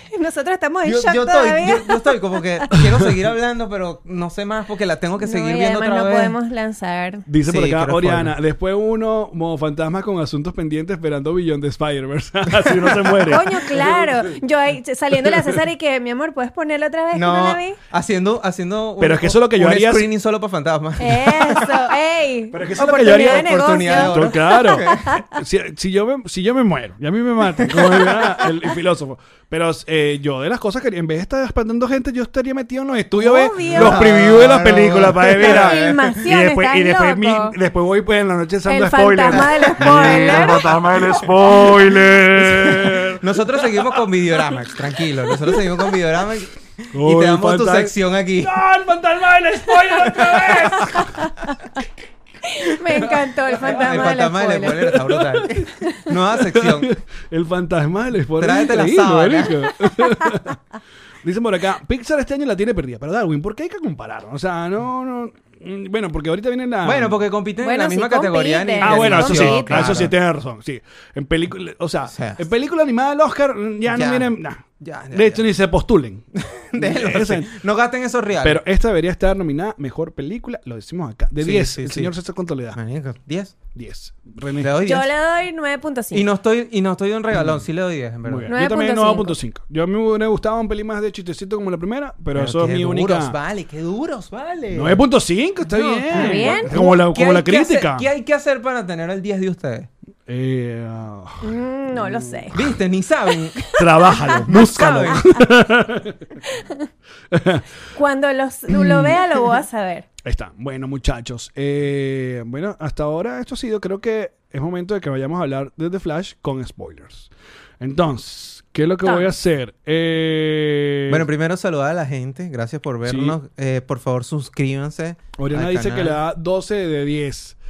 Nosotros estamos en Yo, shock yo estoy, todavía. yo, yo estoy como que quiero seguir hablando, pero no sé más porque la tengo que seguir no, y viendo otra además no vez. podemos lanzar. Dice por Sí, acá creo Oriana, forma. después uno, como fantasma con asuntos pendientes esperando Billón de Spider-Verse. Así uno se muere. Coño, claro. Yo ahí saliendo la César y que, mi amor, ¿puedes ponerla otra vez? que No. la No, vi? haciendo, haciendo un- Pero es que eso es lo que yo un haría si- screening solo para fantasmas. Eso, ey. Pero es que eso es lo que yo haría. Eh, Oportunidad de Oportunidad negocio. de Tú, claro. si, si yo me, si yo me muero, y a mí me matan, como diría el, filósofo. Pero eh, yo de las cosas que en vez de estar espantando gente, yo estaría metido en los estudios a ver Obvio. los previews de las Claro. películas para ver, mira. Filmación, Y después, y estás después, mi- loco. después voy pues, en la noche echando El spoilers. fantasma del El spoiler. fantasma del spoiler. Nosotros seguimos con Videoramax, tranquilo. Nosotros seguimos con Videoramax y Oh, te damos tu fantasma- sección aquí. ¡Ah, el fantasma del spoiler otra vez! Me encantó el El fantasma, fantasma del spoiler está brutal. Nueva sección. El fantasma del spoiler. Tráete la increíble, marico. Dicen por acá, Pixar este año la tiene perdida. Pero Darwin, ¿por qué hay que comparar? O sea, no, no. mm, Bueno, porque ahorita viene la. Bueno, porque compiten en Bueno, la sí misma categoría. compiten. en Ah, bueno, eso sí, animación, compiten. claro. eso sí tienes razón, sí. En película, o sea, sea. en película animada del Oscar mm, ya, no Ya. vienen, nah. Ya, ya, de hecho ya. ni se postulen. Déjelo Esa- así. No gasten esos reales. Pero esta debería estar nominada mejor película, lo decimos acá, de Sí, 10, sí, el sí. señor César cuánto le da? Marico, 10. 10. René. Le doy 10. Yo le doy 9.5. Y no estoy y no estoy de un regalón, sí le doy 10, en verdad. Mm. Muy bien. Yo también 9.5. 9.5. Yo me hubiera gustado un pelín más de chistecito como la primera, pero, Pero eso es qué mi duros, única. Vale, qué duros, vale. 9.5 está No, bien. está bien. Como la, ¿Qué como la hay que hacer- crítica. ¿Qué hay que hacer para tener el 10 de ustedes? Eh, ah, Mm, no lo sé. ¿Viste? Ni saben. trabájalo, búscalo. saben. Cuando los, lo Mm. vea lo voy a saber. Ahí está. Bueno, muchachos. eh, bueno, hasta ahora esto ha sido. Creo que es momento de que vayamos a hablar de The Flash con spoilers. Entonces, ¿qué es lo que voy a hacer? Eh, Bueno, primero saludar a la gente. Gracias por vernos. Eh, por favor, suscríbanse. Oriana al dice canal. que le da 12 de 10.